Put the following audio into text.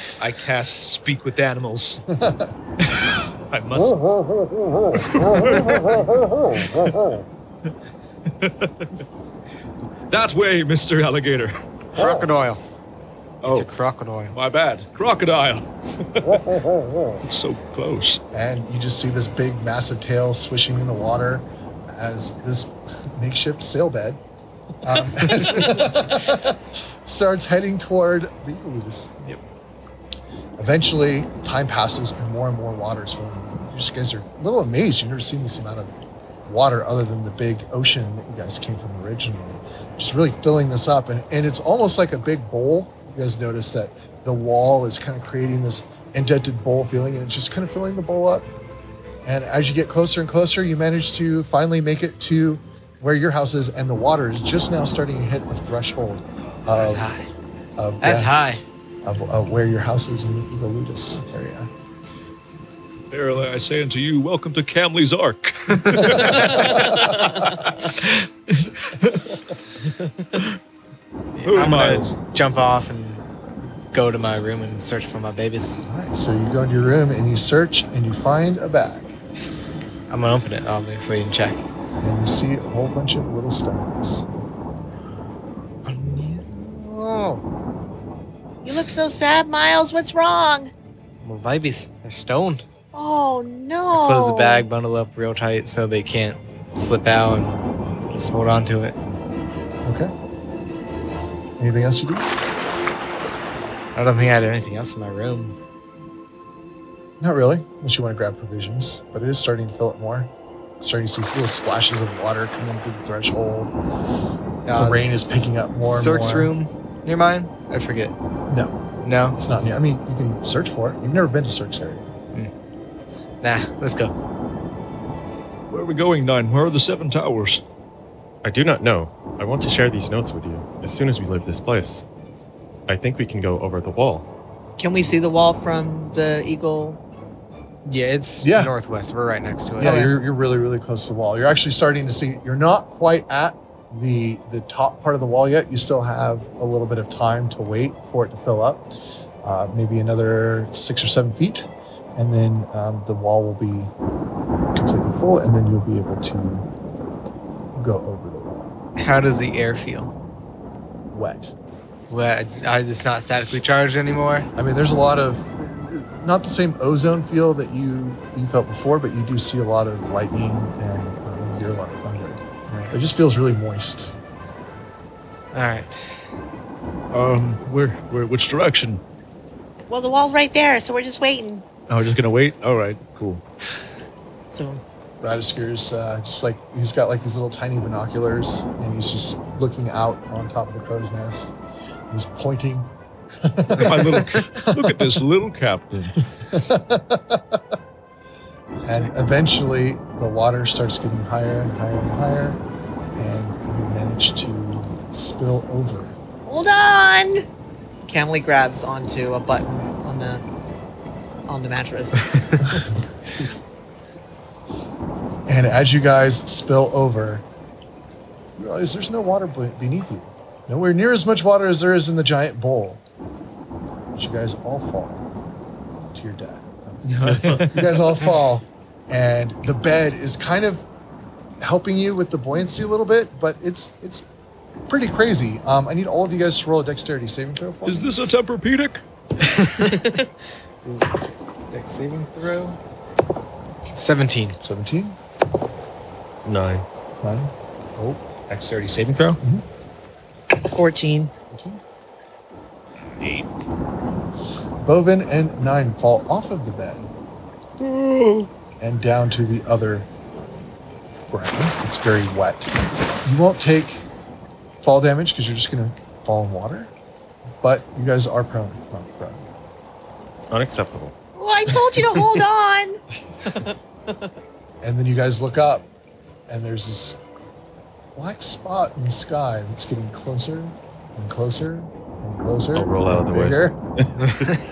I cast speak with animals. I must. Crocodile That way, Mr. Alligator. Crocodile. It's Oh, a crocodile. my bad. Crocodile. So close. and you just see this big, massive tail swishing in the water as this makeshift sailbed um, starts heading toward the Evolutus. Yep. Eventually, time passes and more and more water is flowing. You just guys are a little amazed. You've never seen this amount of water other than the big ocean that you guys came from originally. Just really filling this up, and, and it's almost like a big bowl. You guys notice that the wall is kind of creating this indented bowl feeling, and it's just kind of filling the bowl up. And as you get closer and closer, you manage to finally make it to where your house is, and the water is just now starting to hit the threshold That's of, high. of, That's yeah, high. of, of where your house is in the Evolutus area. Verily, I say unto you, welcome to Camley's Ark. I'm Miles. gonna jump off and go to my room and search for my babies. So you go into your room and you search and you find a bag Yes. I'm gonna open it obviously and check. and you see a whole bunch of little stones. Oh, You look so sad, Miles. What's wrong? my babies. They're stoned. Oh no! I close the bag, bundle up real tight so they can't slip out and just hold on to it. Okay. Anything else you do? I don't think I had anything else in my room. Not really, unless you want to grab provisions. But it is starting to fill up more. Starting to see little splashes of water coming through the threshold. the Uh, rain is picking up more. and Cirque's more. room near mine? I forget. No, No? it's not. I mean, you can search for it. You've never been to Cirque's area. Nah, let's go. Where are we going, Nine? Where are the Seven Towers? I do not know. I want to share these notes with you as soon as we leave this place. I think we can go over the wall. Can we see the wall from the eagle? Yeah, it's Yeah. northwest. We're right next to it. Yeah, you're, you're really, really close to the wall. You're actually starting to see. You're not quite at the the top part of the wall yet. You still have a little bit of time to wait for it to fill up. Uh, maybe another six or seven feet, and then um, the wall will be completely full, and then you'll be able to go over the wall. How does the air feel? Wet. Well, it's, I- it's not statically charged anymore. I mean, there's a lot of not the same ozone feel that you you felt before, but you do see a lot of lightning and um, you a lot of thunder. It just feels really moist. All right. Um, where, where, which direction? Well, the wall's right there, so we're just waiting. Oh, we're just gonna wait. All right, cool. So Radisker's uh, just like he's got like these little tiny binoculars, and he's just looking out on top of the crow's nest. He's pointing. My little, look at this little captain. And eventually, the water starts getting higher and higher and higher, and you manage to spill over. hold on. Camely grabs onto a button on the on the mattress. And as you guys spill over, You realize there's no water be- beneath you. Nowhere near as much water as there is in the giant bowl. But you guys all fall to your death. you guys all fall, and the bed is kind of helping you with the buoyancy a little bit, but it's it's pretty crazy. Um, I need all of you guys to roll a dexterity saving throw for me. Is this a temperpedic? Dex saving throw. 17. 17? Nine. 9? oh, Dexterity saving throw. 14. 14? Bovin and Nine fall off of the bed and down to the other ground. It's very wet. You won't take fall damage because you're just going to fall in water, but you guys are prone. prone, prone. Unacceptable. Well, I told you to hold on. And then you guys look up, and there's this black spot in the sky that's getting closer and closer and closer. I'll roll out of Oh, the way.